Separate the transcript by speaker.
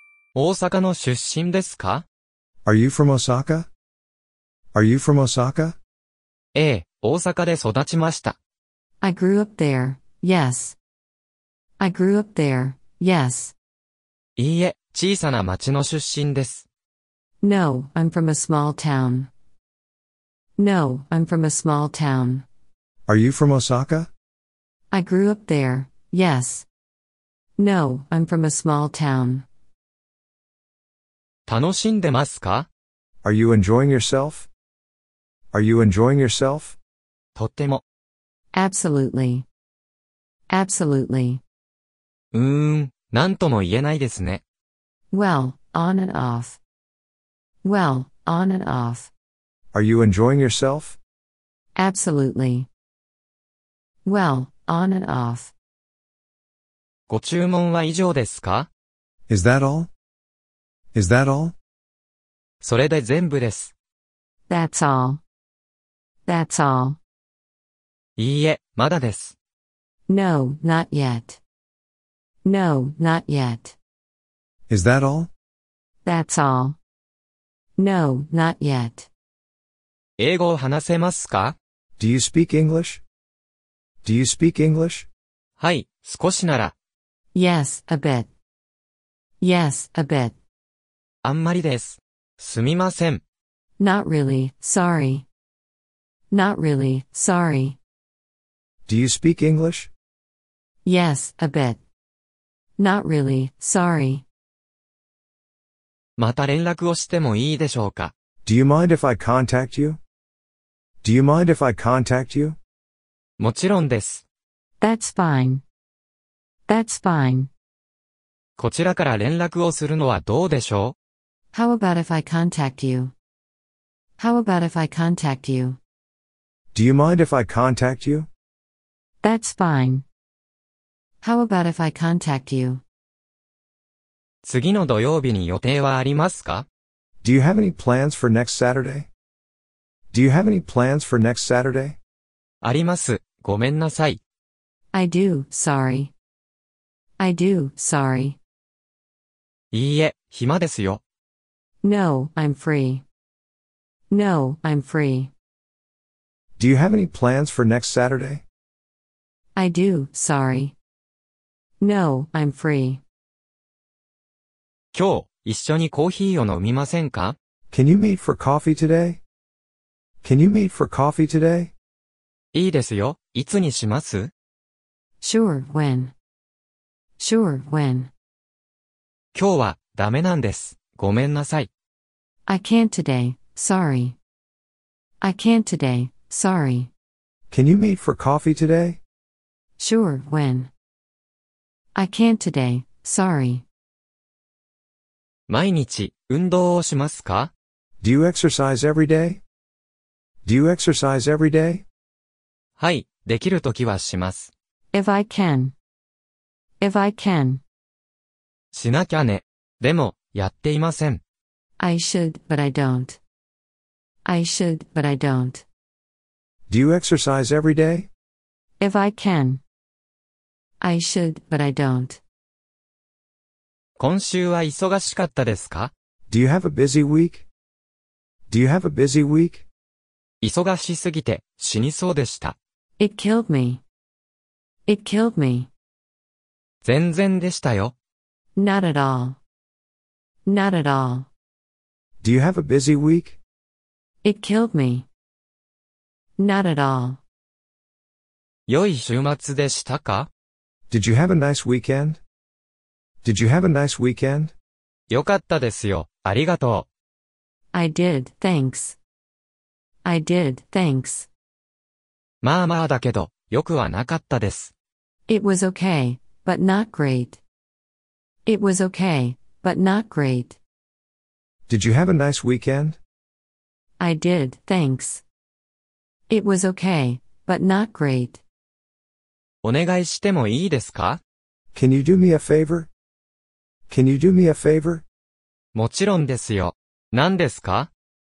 Speaker 1: 大阪の出身ですか
Speaker 2: Are you from Osaka? Are you from Osaka?
Speaker 1: ええ、大阪で育ちました。
Speaker 3: I grew up there, yes. I grew up there, yes.
Speaker 1: いいえ、小さな町の出身です。
Speaker 3: No, I'm from a small town. No, I'm from a small town.
Speaker 2: Are you from Osaka?
Speaker 3: I grew up there, yes. No, I'm from a small town.
Speaker 1: 楽しんでますか
Speaker 2: Are you enjoying yourself? Are you enjoying yourself?
Speaker 1: とっても。
Speaker 3: Absolutely. Absolutely.
Speaker 1: うーん、なんとも言えないですね。
Speaker 3: Well, on and off. Well, on and off.
Speaker 2: Are you enjoying yourself?
Speaker 3: Absolutely. Well, on and off.
Speaker 1: ご注文は以上ですか
Speaker 2: Is that all? Is that all?
Speaker 1: それで全部です。
Speaker 3: That's all. That's all.
Speaker 1: いいえ、まだです。
Speaker 3: No, not yet. No, not yet.
Speaker 2: Is that all?
Speaker 3: That's all. No, not yet.
Speaker 1: 英語を話せますか
Speaker 2: Do you speak English? Do you speak English?
Speaker 1: はい、少しなら、
Speaker 3: Yes, a bit. Yes, a bit.
Speaker 1: あんまりです。すみません。
Speaker 3: Not really, sorry. Not really, sorry.
Speaker 2: Do you speak English?
Speaker 3: Yes, a bit. Not really, sorry.
Speaker 1: また連絡をしてもいいでしょうか
Speaker 2: Do you mind if I contact you? Do you mind if I contact you?
Speaker 1: もちろんです。
Speaker 3: That's fine. That's fine.
Speaker 1: こちらから連絡をするのはどうでしょ
Speaker 3: How about if I contact you? How about if I contact you?
Speaker 2: Do you mind if I contact you?
Speaker 3: That's fine. How about if I contact you?
Speaker 1: う次の土曜日に予定はありますか
Speaker 2: Do you have any plans for next Saturday? Do you have any plans for next Saturday?
Speaker 1: あります。ごめんなさい。
Speaker 3: I do, sorry. I do, sorry.
Speaker 1: いいえ、暇ですよ。
Speaker 3: No, I'm free. No, I'm free.
Speaker 2: Do you have any plans for next Saturday?
Speaker 3: I do, sorry. No, I'm free.
Speaker 1: 今日、一緒にコーヒーを飲みませんか
Speaker 2: Can you meet for coffee today? Can you meet for coffee today?
Speaker 1: いいですよ。いつにします
Speaker 3: Sure, when? Sure, when?
Speaker 1: 今日は、ダメなんです。ごめんなさい。
Speaker 3: I can't today, sorry. I can't today, sorry.
Speaker 2: Can you meet for coffee today?
Speaker 3: Sure, when? I can't today, sorry.
Speaker 1: 毎日、運動をしますか
Speaker 2: Do you exercise every day? Do you exercise every day?
Speaker 1: はい、できるときはします。
Speaker 3: If I can. If I can.
Speaker 1: しなきゃね。でも、やっていません。
Speaker 3: I should, but I don't. I should, but I don't.
Speaker 2: Do you exercise every day?
Speaker 3: If I can. I should, but I don't.
Speaker 1: 今週は忙しかったですか
Speaker 2: Do you have a busy week? Do you have a busy week?
Speaker 1: 忙しすぎて、死にそうでした。
Speaker 3: It killed me. It killed me.
Speaker 1: 全然でしたよ。
Speaker 3: Not at all. Not at all.
Speaker 2: Do you have a busy week?
Speaker 3: It killed me. Not at all.
Speaker 1: 良い週末でしたか
Speaker 2: Did you have a nice weekend? Did you have a nice weekend?
Speaker 1: 良かったですよ。ありがとう。
Speaker 3: I did, thanks. I did, thanks.
Speaker 1: まあまあだけど、良くはなかったです。
Speaker 3: It was okay, but not great. It was okay, but not great.
Speaker 2: Did you have a nice weekend?
Speaker 3: I did, thanks. It was okay, but not great.
Speaker 1: お願いしてもいいですか
Speaker 2: Can you do me a favor? Can you do me a favor?
Speaker 1: もちろんですよ。何ですか